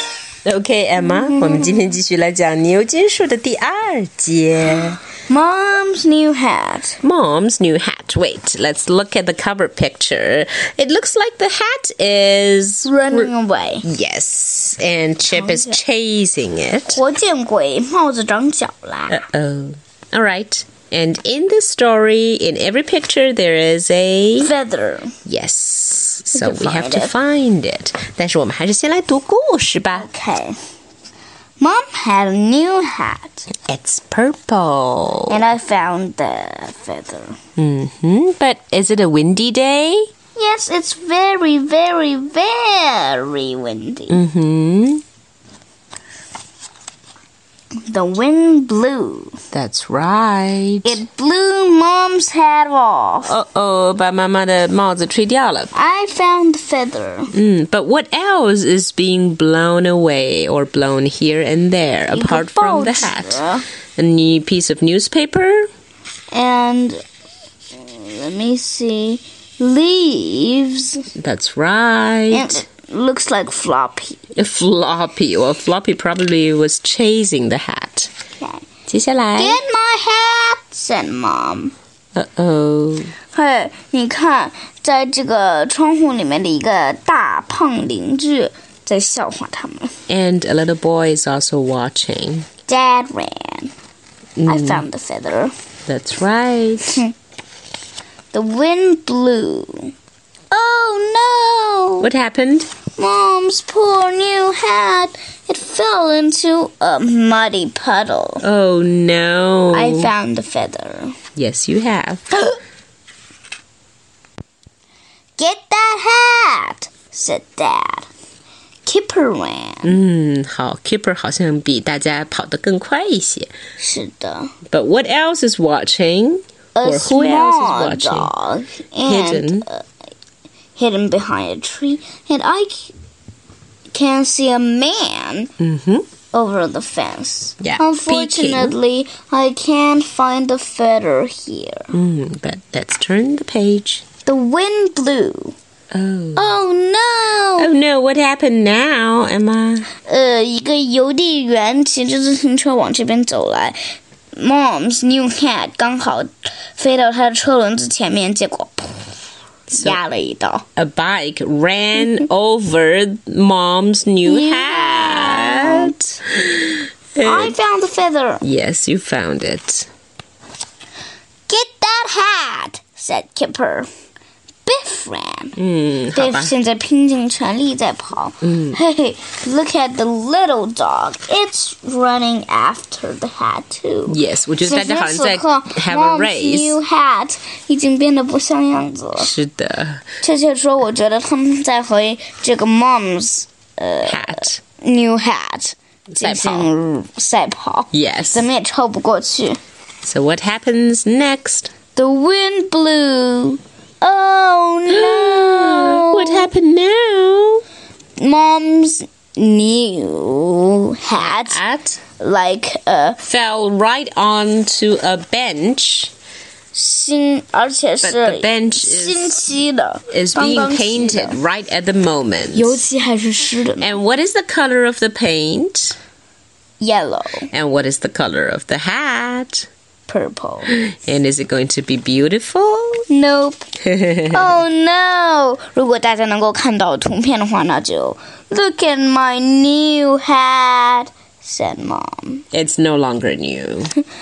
OK, Emma，、我们今天继续来讲牛津树的第二节。 Mom's new hat. Mom's new hat. Wait, let's look at the cover picture. It looks like the hat is Running away. Yes, and Chip is chasing it. 活见鬼，帽子长脚啦。 Oh, all right. And in this story, in every picture, there is a Feather. yes. So can we have find to it. find it. 但是我们还是先来读故事吧。 Okay. Mom had a new hat, It's purple. and I found the feather. Hmm, but is it a windy day? Yes, it's very, very, very windy. Hmm, The wind blew. that's right. It blew Mom's hat off. 哦哦，把妈妈的帽子吹掉了。 I found the feather. 嗯，But what else is being blown away or blown here and there 一个 apart from the 报纸 hat? A new piece of newspaper? And uh, let me see. Leaves. That's right. And it looks like floppy. floppy. Well, floppy probably was chasing the hat. Okay. 接下来 Get my hat, said Mom. Uh oh. 嘿，你看，在这个窗户里面的一个大胖邻居在笑话他们。 And a little boy is also watching. Dad ran. I found the feather. That's right. The wind blew. Oh no! What happened? Mom's poor new hat. It fell into a muddy puddle. Oh no. I found the feather. yes, you have. Get that hat, said Dad. Kipper ran. 嗯，Mm, 好，Keeper 好像比大家跑得更快一些。是的。 But what else is watching? A Or who small else is watching? dog and Hidden. uh, hidden behind a tree, and I c- can see a man Mm-hmm. over the fence. Yeah, Unfortunately, I can't find the feather here. Mm, but let's turn the page. The wind blew. Oh. Oh no! Oh no, what happened now, Emma? 呃，一个邮递员骑着自行车往这边走来。Mom's new hat 刚好飞到他的车轮子前面，结果噗压了一刀。 A bike ran over mom's new New hat. I found the feather. Yes, you found it. Get that hat, said Kipper. Biff ran. 嗯， Mm, 好 Biff 吧。现在拼尽全力在跑。Hey, look at the little dog. It's running after the hat too. Yes，我觉得大家好像在此时此刻 have a Mom's race new。hat 已经变得不像样子了。是的确切说，我觉得他们在和这个 mom's ，hat。 new hat 赛跑。Yes. 进行赛跑，怎么也超不过去。 So what happens next? The wind blew. Oh no! What happened now? Mom's new hat, Hat like a fell right onto a bench. 新，而且 But the 是 bench is- 新漆的， Is 刚 being 刚漆 painted 的， right at the moment. 油漆还是湿的呢。 And what is the color of the paint? Yellow, And what is the color of the hat? purple. And is it going to be beautiful? Nope. Oh no! 如果大家能够看到图片的话，那就 Look at my new hat," said mom. it's no longer new.